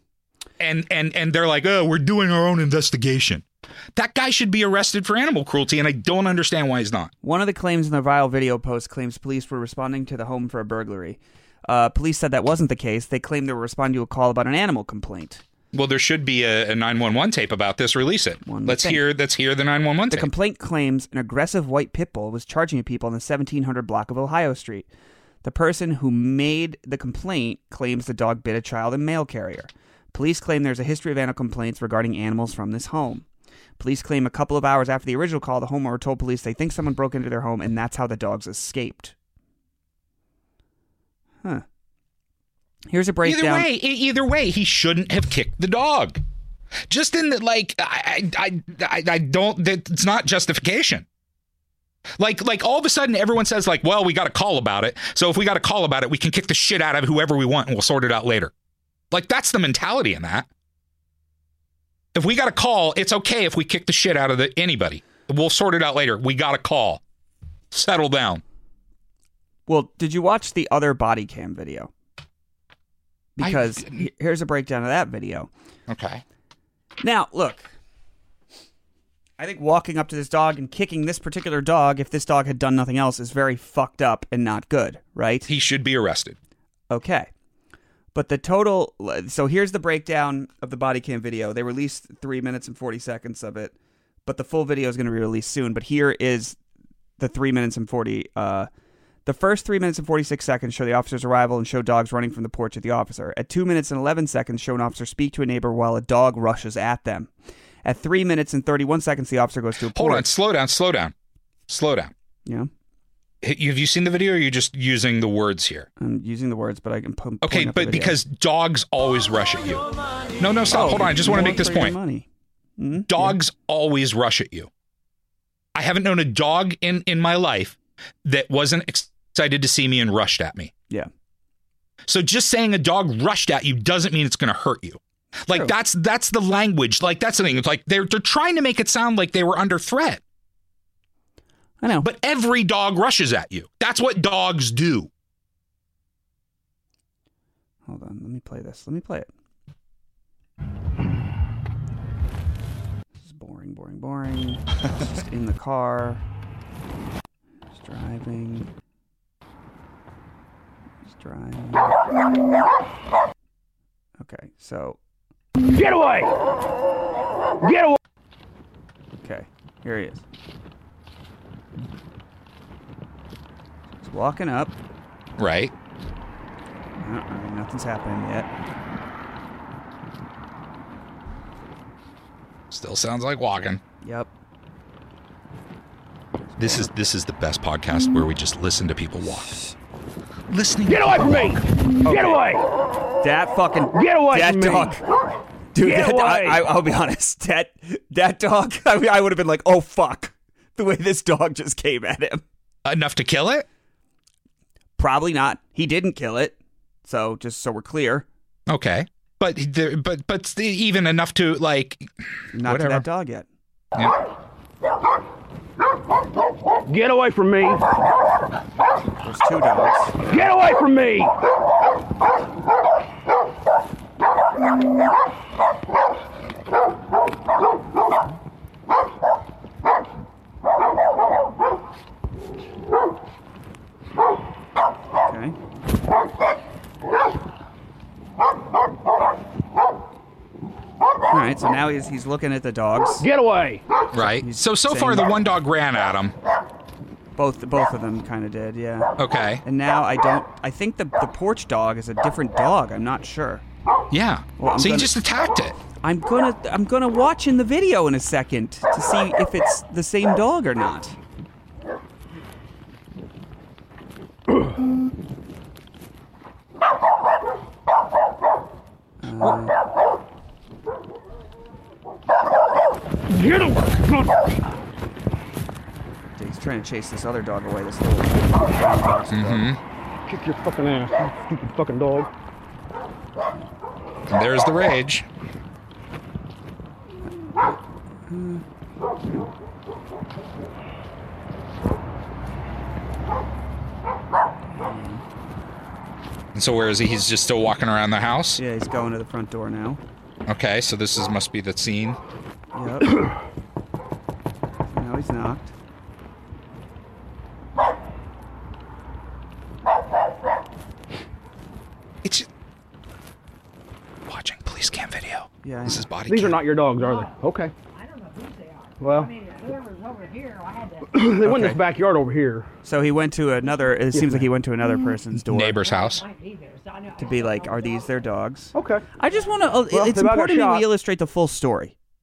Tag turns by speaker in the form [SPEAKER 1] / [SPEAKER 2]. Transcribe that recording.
[SPEAKER 1] and and and they're like oh we're doing our own investigation that guy should be arrested for animal cruelty and i don't understand why he's not
[SPEAKER 2] One of the claims in the viral video post claims police were responding to the home for a burglary. Uh, police said that wasn't the case. They claimed they were responding to a call about an animal complaint.
[SPEAKER 1] Well there should be a, a 911 tape about this release it
[SPEAKER 2] One
[SPEAKER 1] let's
[SPEAKER 2] think.
[SPEAKER 1] hear let's hear the 911
[SPEAKER 2] The
[SPEAKER 1] tape
[SPEAKER 2] complaint claims an aggressive white pit bull was charging at people on the 1700 block of Ohio Street. The person who made the complaint claims the dog bit a child and mail carrier. Police claim there's a history of animal complaints regarding animals from this home. Police claim a couple of hours after the original call, the homeowner told police they think someone broke into their home and that's how the dogs escaped. Huh. Here's a
[SPEAKER 1] Either way, either way, he shouldn't have kicked the dog. Just in that, like, I, I, I, I don't. That it's not justification. Like, like all of a sudden, everyone says, like, well, we got a call about it. So if we got a call about it, we can kick the shit out of whoever we want, and we'll sort it out later. Like, that's the mentality in that. If we got a call, it's okay if we kick the shit out of the, anybody. We'll sort it out later. We got a call. Settle down.
[SPEAKER 2] Well, did you watch the other body cam video? Because here's a breakdown of that video.
[SPEAKER 1] Okay.
[SPEAKER 2] Now, look. I think walking up to this dog and kicking this particular dog, if this dog had done nothing else, is very fucked up and not good, right?
[SPEAKER 1] He should be arrested.
[SPEAKER 2] Okay. But the total. So here's the breakdown of the body cam video. They released three minutes and 40 seconds of it, but the full video is going to be released soon. But here is the three minutes and 40. Uh, the first three minutes and 46 seconds show the officer's arrival and show dogs running from the porch at the officer. At two minutes and 11 seconds, show an officer speak to a neighbor while a dog rushes at them. At three minutes and 31 seconds, the officer goes to a
[SPEAKER 1] Hold on, slow down, slow down, slow down.
[SPEAKER 2] Yeah,
[SPEAKER 1] Have you seen the video? or Are you just using the words here?
[SPEAKER 2] I'm using the words, but I can put.
[SPEAKER 1] Okay, but because dogs always rush at you. No, no, stop.
[SPEAKER 2] Oh,
[SPEAKER 1] Hold on. I just want to make this point.
[SPEAKER 2] Money. Mhm.
[SPEAKER 1] Dogs always rush at you. I haven't known a dog in in my life that wasn't excited to see me and rushed at me.
[SPEAKER 2] Yeah.
[SPEAKER 1] So just saying a dog rushed at you doesn't mean it's going to hurt you. Like
[SPEAKER 2] True.
[SPEAKER 1] that's that's the language. Like that's the thing. It's like they're they're trying to make it sound like they were under threat.
[SPEAKER 2] I know.
[SPEAKER 1] But every dog rushes at you. That's what dogs do.
[SPEAKER 2] Hold on, let me play this. Let me play it. This is boring, boring, boring. Just in the car. Just driving. Just. Okay, so
[SPEAKER 3] Get away! Get away!
[SPEAKER 2] okay, here he is. He's walking up.
[SPEAKER 1] Right.
[SPEAKER 2] Uh-uh, nothing's happening yet.
[SPEAKER 1] Still sounds like walking.
[SPEAKER 2] Yep.
[SPEAKER 1] This is this is the best podcast where we just listen to people walk. Listening.
[SPEAKER 3] Get away from me! Get away!
[SPEAKER 2] That fucking
[SPEAKER 3] Get away
[SPEAKER 2] that
[SPEAKER 3] from me.
[SPEAKER 2] dog, dude.
[SPEAKER 3] Get
[SPEAKER 2] that, I,
[SPEAKER 3] away.
[SPEAKER 2] I, I'll be honest. That that dog. I, mean, I would have been like, oh fuck, the way this dog just came at him.
[SPEAKER 1] Enough to kill it?
[SPEAKER 2] Probably not. He didn't kill it. So just so we're clear,
[SPEAKER 1] Okay. But there, but but even enough to like
[SPEAKER 2] not
[SPEAKER 1] Whatever.
[SPEAKER 2] to that dog yet.
[SPEAKER 1] yeah.
[SPEAKER 3] Get away from me!
[SPEAKER 2] There's two dogs.
[SPEAKER 3] Get away from me!
[SPEAKER 2] Right. So now he's he's looking at the dogs.
[SPEAKER 3] Get away!
[SPEAKER 1] right. So so
[SPEAKER 2] saying-
[SPEAKER 1] far the one dog ran at him.
[SPEAKER 2] Both both of them kind of did. Yeah.
[SPEAKER 1] Okay.
[SPEAKER 2] And now I don't. I think the the porch dog is a different dog. I'm not sure.
[SPEAKER 1] Yeah.
[SPEAKER 2] Well, I'm
[SPEAKER 1] so he
[SPEAKER 2] gonna-
[SPEAKER 1] just attacked it.
[SPEAKER 2] I'm gonna I'm gonna watch in the video in a second to see if it's the same dog or not.
[SPEAKER 3] Get away!
[SPEAKER 2] He's trying to chase this other dog away. This little mm-hmm.
[SPEAKER 3] Kick your fucking ass, you stupid fucking dog.
[SPEAKER 1] And there's the rage. And so where is he? He's just still walking around the house.
[SPEAKER 2] Yeah, he's going to the front door now.
[SPEAKER 1] Okay, so this is must be the scene.
[SPEAKER 2] Yep. now he's knocked.
[SPEAKER 1] It's watching police cam video.
[SPEAKER 2] Yeah, I
[SPEAKER 1] This
[SPEAKER 2] know.
[SPEAKER 1] is body.
[SPEAKER 3] These
[SPEAKER 1] cam.
[SPEAKER 3] are not your dogs, are they? Okay.
[SPEAKER 4] I don't know whose they are.
[SPEAKER 3] Well.
[SPEAKER 4] I mean, whoever's over here, I had to.
[SPEAKER 3] They went in
[SPEAKER 2] Okay.
[SPEAKER 3] this backyard over here.
[SPEAKER 2] So he went to another. It seems like he went to another person's door
[SPEAKER 1] neighbor's house.
[SPEAKER 4] might be there. So I know,
[SPEAKER 2] to be like, are these their dogs?
[SPEAKER 3] Okay.
[SPEAKER 2] I just want to. Uh,
[SPEAKER 3] Well,
[SPEAKER 2] it's
[SPEAKER 3] they got
[SPEAKER 2] important that
[SPEAKER 3] shot.
[SPEAKER 2] we illustrate the full story.